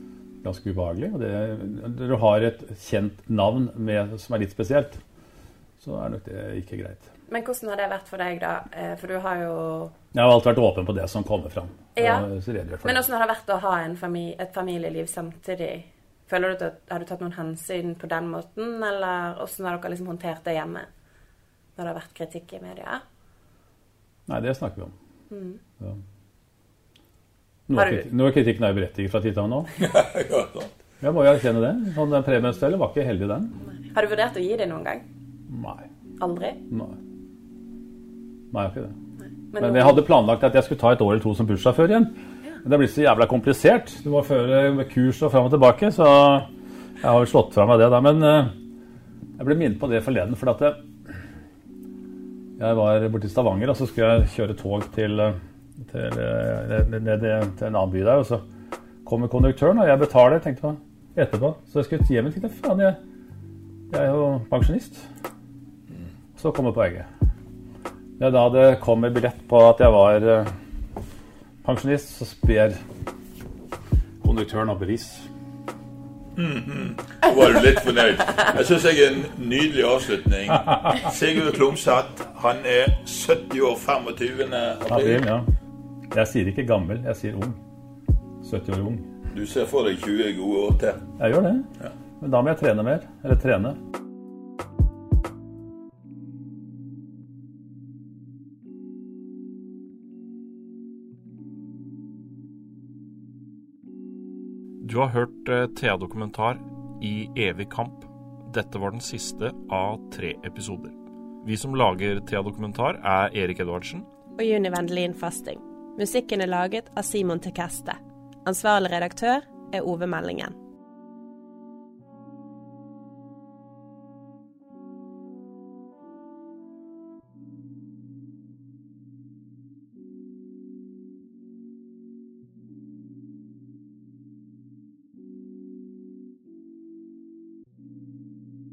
ganske ubehagelig. Og det, når du har et kjent navn med, som er litt spesielt, så er nok det ikke greit. Men hvordan har det vært for deg, da? Eh, For du har jo Jeg har alltid vært åpen på det som kommer fram. Ja. Men hvordan har det vært å ha en fami et familieliv samtidig? Føler du at Har du tatt noen hensyn på den måten, eller hvordan har dere liksom håndtert det hjemme? Når det har vært kritikk i media? Nei, det snakker vi om. Ja. Mm. Ja. Noe, noe kritikken er berettiget fra annen nå. Jeg må jo erkjenne det. Sånn, den Premiestellen var ikke heldig, den. Har du vurdert å gi det noen gang? Nei. Aldri? Nei, Nei ikke det. Men, Men jeg hadde planlagt at jeg skulle ta et år eller to som bussjåfør igjen. Men det blir så jævla komplisert. Du må føre med kurs og fram og tilbake, så jeg har jo slått fra meg det da. Men eh, jeg ble minnet på det forleden, for at jeg, jeg var borte i Stavanger, og så skulle jeg kjøre tog til, eh, til, eh, ned, til en annen by der, og så kommer konduktøren, og jeg betaler, tenkte jeg, etterpå. Så jeg skulle hjem og tenkte, faen, jeg, jeg er jo pensjonist. Så kommer poenget. Ja, da det kom en billett på at jeg var eh, pensjonist, så ber konduktøren om bevis. Da var du litt fornøyd. Jeg syns jeg er en nydelig avslutning. Sigurd Klomsæt, han er 70 år 25. April, april. ja. Jeg sier ikke gammel, jeg sier ung. 70 år ung. Du ser for deg 20 gode år til. Jeg gjør det. Ja. Men da må jeg trene mer. Eller trene. Du har hørt eh, Thea-dokumentar i evig kamp. Dette var den siste av tre episoder. Vi som lager Thea-dokumentar, er Erik Edvardsen. og Juni Vendelin Fasting. Musikken er laget av Simon Tekeste. Ansvarlig redaktør er Ove Meldingen.